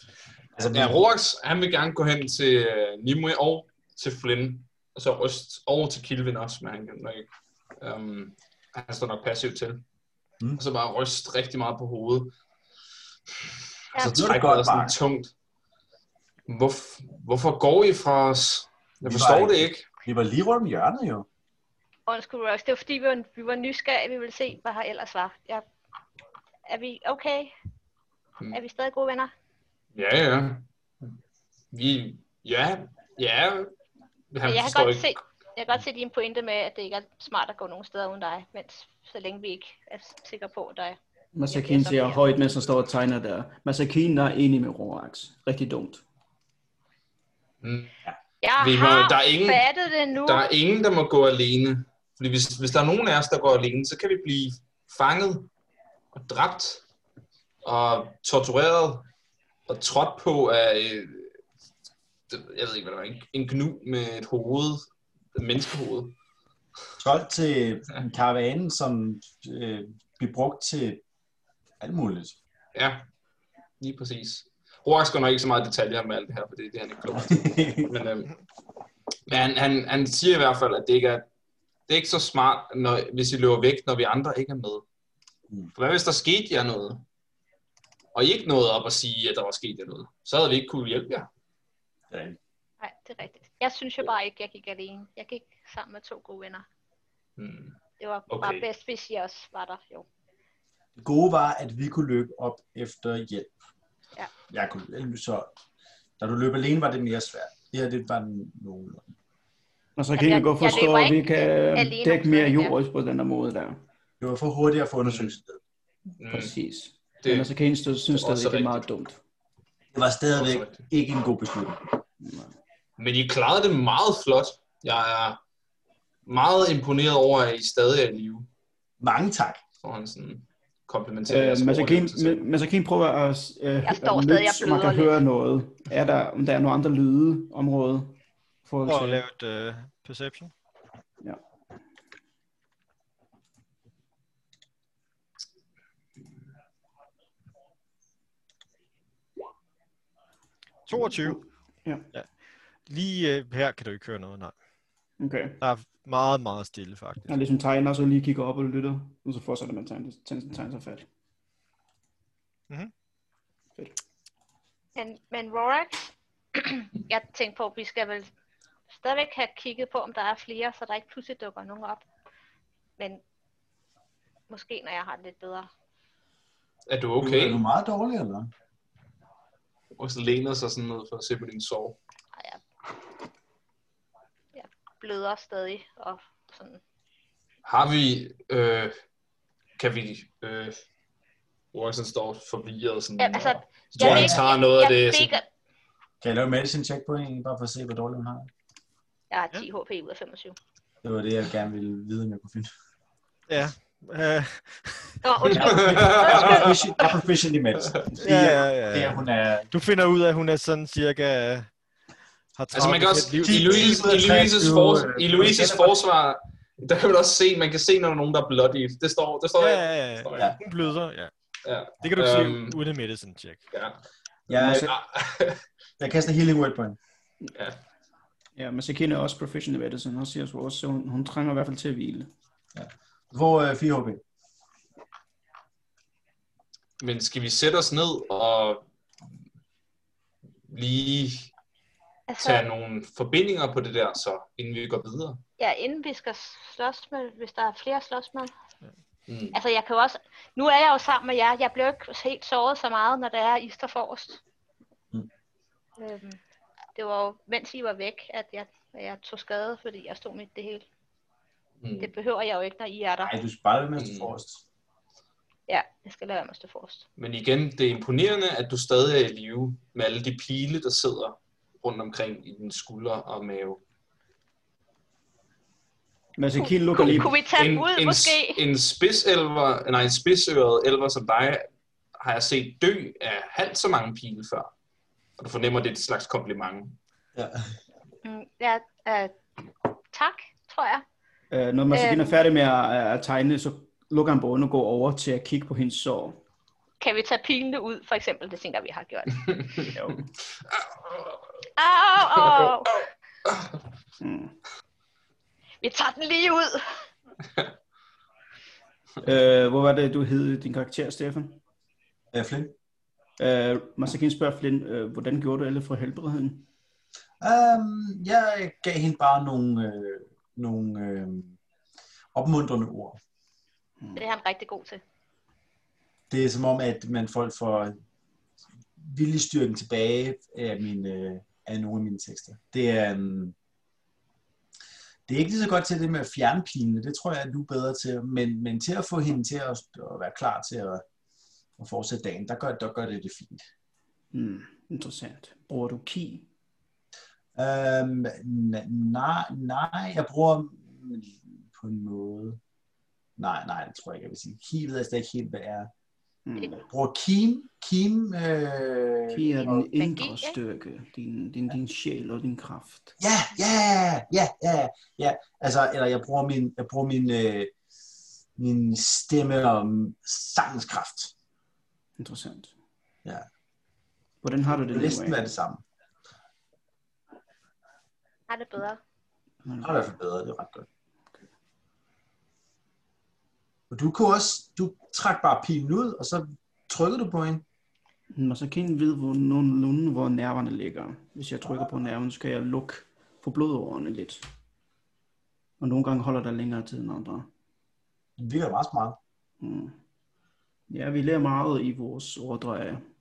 altså, Ja, Roax, han vil gerne gå hen til øh, Nimue og til Flynn, og så Røst og til Kilvin også, men han kan nok ikke. Um, han står nok passivt til. Mm. Mm. Og så bare ryst rigtig meget på hovedet. Ja. Ja, Nu er og det så trækker godt, det sådan Mark. tungt. Hvor, hvorfor går I fra os? Jeg Vi forstår var det ikke- ikke. vi var lige rundt om hjørnet jo. Undskyld, Rox. Det var fordi, vi var, vi var nysgerrige. Vi ville se, hvad her ellers var. Ja. Er vi okay? Mm. Er vi stadig gode venner? Ja, ja. Vi, ja, ja. Han jeg, kan forstår godt ikke. se, jeg kan godt se din pointe med, at det ikke er smart at gå nogen steder uden dig, mens, så længe vi ikke er sikre på, at der er Masakine Jeg siger gætter på, ja. højt, mens han står og tegner der. Masakine der er enig med Rorax. Rigtig dumt. Mm. Jeg Vi må- har der er ingen- fattet det nu. Der er ingen, der må gå alene. Fordi hvis, hvis der er nogen af os, der går alene, så kan vi blive fanget og dræbt og tortureret og trådt på af, øh, det- jeg ved ikke, hvad det var, en, en gnu med et hoved, et menneskehoved. solgt til en karavane, som øh, bliver brugt til alt muligt. Ja, lige præcis. Roax går nok ikke så meget i detaljer med alt det her, for det er det, han ikke klog til. Men, øhm, men han, han, han siger i hvert fald, at det ikke er, det er ikke så smart, når, hvis I løber væk, når vi andre ikke er med. Mm. For hvad hvis der skete jer noget? Og I ikke nåede op og sige, at der var sket jer noget. Så havde vi ikke kunne hjælpe jer. Nej, det er rigtigt. Jeg synes jo bare ikke, jeg gik alene. Jeg gik sammen med to gode venner. Hmm. Det var Okay. okay. bare bedst, hvis I også var der. Jo. det gode var, at vi kunne løbe op efter hjælp. Ja. Jeg kunne, så, da du løb alene, var det mere svært. Det her, det var nogen. Masakine jeg- går jeg forstå, løber at vi ikke kan alene dække mere omkring, ja. jord på den der måde der. Det var for hurtigt at få undersøgt stedet. Mm. Præcis. Det, Det- Men altså, Kane synes det også stadig, det er rigtigt. meget dumt. Det var stadigvæk Også rigtigt. ikke en god beslutning. Mm. Men I klarede det meget flot. Jeg er meget imponeret over, at I stadig er i live. Mange tak. Så han sådan komplimenterer jeres Øh, overlevelse selv. Masakine prøver at, øh, at står stadig og lytte, om man bløder kan lidt. høre noget. Er der, om der er nogle andre lyde område? For Prøv at lave et øh, perception. Ja. 22. Ja. ja. Lige øh, her kan du ikke høre noget, nej. Okay. Der er meget, meget stille faktisk. Jeg ligesom tegner, så lige kigger op og lytter, og så fortsætter man tegnet, tegnet, tegnet sig fat. Men, men Rorax, jeg tænkte på, at vi skal vel stadigvæk have kigget på, om der er flere, så der ikke pludselig dukker nogen op. Men måske, når jeg har det lidt bedre. Er du Okay. Er du okay? meget dårlig, eller hvad? Og så læner sig sådan noget for at se på din sår. Og jeg, jeg bløder stadig, og sådan. Har vi... Øh, kan vi... Øh, Watson står forvirret sådan. Ja, altså, og- jeg tror, ved han ikke- tager noget af jeg det. ved Sådan, ikke, at- Kan jeg lave medicine check på en, bare for at se, hvor dårlig hun har? Jeg har 10 HP ud af 25. Det var det, jeg gerne ville vide, om jeg kunne finde. Ja. Øh, Nå, undskyld. Jeg er proficient- jeg er proficient i medicine. ja, ja, Det ja, er, ja. hun er... Du finder ud af, at hun er sådan cirka... øh, Har Altså man kan også, liv. i, Louise, i, Louises Jo, fors, øh, i Louises forsvar, der kan man også se, man kan se, når der er nogen, der er bloody. Det står, det står Ja, ja, ja, ja. ja. Hun bløder, ja. ja, Det kan du ikke Øhm. se uden en medicine check. ja. Jeg, altså- Ah, jeg kaster healing word på hende. Ja, men så kender jeg også professional medicine, og siger så også, så hun, hun trænger i hvert fald til at hvile. Hvor øh, 4 HP? Men skal vi sætte os ned og lige Altså, tage nogle forbindinger på det der, så inden vi går videre? ja, inden vi skal slås med, hvis der er flere at slås med. Mm. Altså, jeg kan jo også... Nu er jeg jo sammen med jer. Jeg bliver jo ikke helt såret så meget, når der er I står forrest. Mm. Øhm, det var jo, mens I var væk, at jeg, at jeg tog skade, fordi jeg stod midt i det hele. Mm. Det behøver jeg jo ikke, når I er der. Nej, du skal bare lade være med at stå Mm. forrest. Ja, jeg skal lade være med at stå forrest. Men igen, det er imponerende, at du stadig er i live med alle de pile, der sidder rundt omkring i dine skuldre og mave. Men så Kiel lukker Kunne, lige, kunne vi tage dem ud, en, måske? En spidselver, nej, en spidsøret elver som dig, har jeg set dø af halvt så mange pile før. Og du fornemmer, det er et slags kompliment. Ja. Mm, ja, øh, tak, tror jeg. øh, når man så Øhm. er færdig med at, at, tegne, så lukker han båden og går over til at kigge på hendes sår. Kan vi tage pilene ud, for eksempel? Det tænker jeg, vi har gjort. Jo. Au, au, au. Mm. Vi tager den lige ud. Øh, hvor var det, du hed din karakter, Stefan? Øh, Flynn? Øh, Masakin spørger Flynn, øh, hvordan gjorde du alle for helbredheden? Um, jeg gav hende bare nogle, øh, nogle øh, opmuntrende ord. Det er han rigtig god til. Det er som om, at man folk får viljestyrken tilbage af, min, øh, af nogle af mine tekster. Det er, um, det er ikke lige så godt til det med at fjerne pinene, det tror jeg, at du er bedre til, men, men til at få hende til at, at være klar til at, at fortsætte dagen, der gør, der gør det det fint. Mm, interessant. Bruger du ki? Øhm, n- nej, nej, jeg bruger mm, på en måde. Nej, nej, det tror jeg ikke, jeg vil sige. Ki ved jeg slet ikke helt, hvad er. Mm. Jeg bruger kim, kim, øh, Ki er og- den indre ikke? styrke, din, din, din sjæl og din kraft. Ja, ja, ja, ja, ja. Altså, eller jeg bruger min, jeg bruger min, øh, min stemme og sangens kraft. Interessant. Ja. Hvordan har du det Det vil næsten nu? være af? det samme. Har det bedre. Det er i hvert fald bedre, det er ret godt. Og du kunne også, du trak bare pilen ud, og så trykkede du på hende. Hmm. Masakin ved hvor nogenlunde, hvor nerverne ligger. Hvis jeg trykker på nerven, så kan jeg lukke for blodårene lidt. Og nogle gange holder der længere tid end andre. Det virker meget smart. Mm. Ja, vi lærer meget i vores ordre af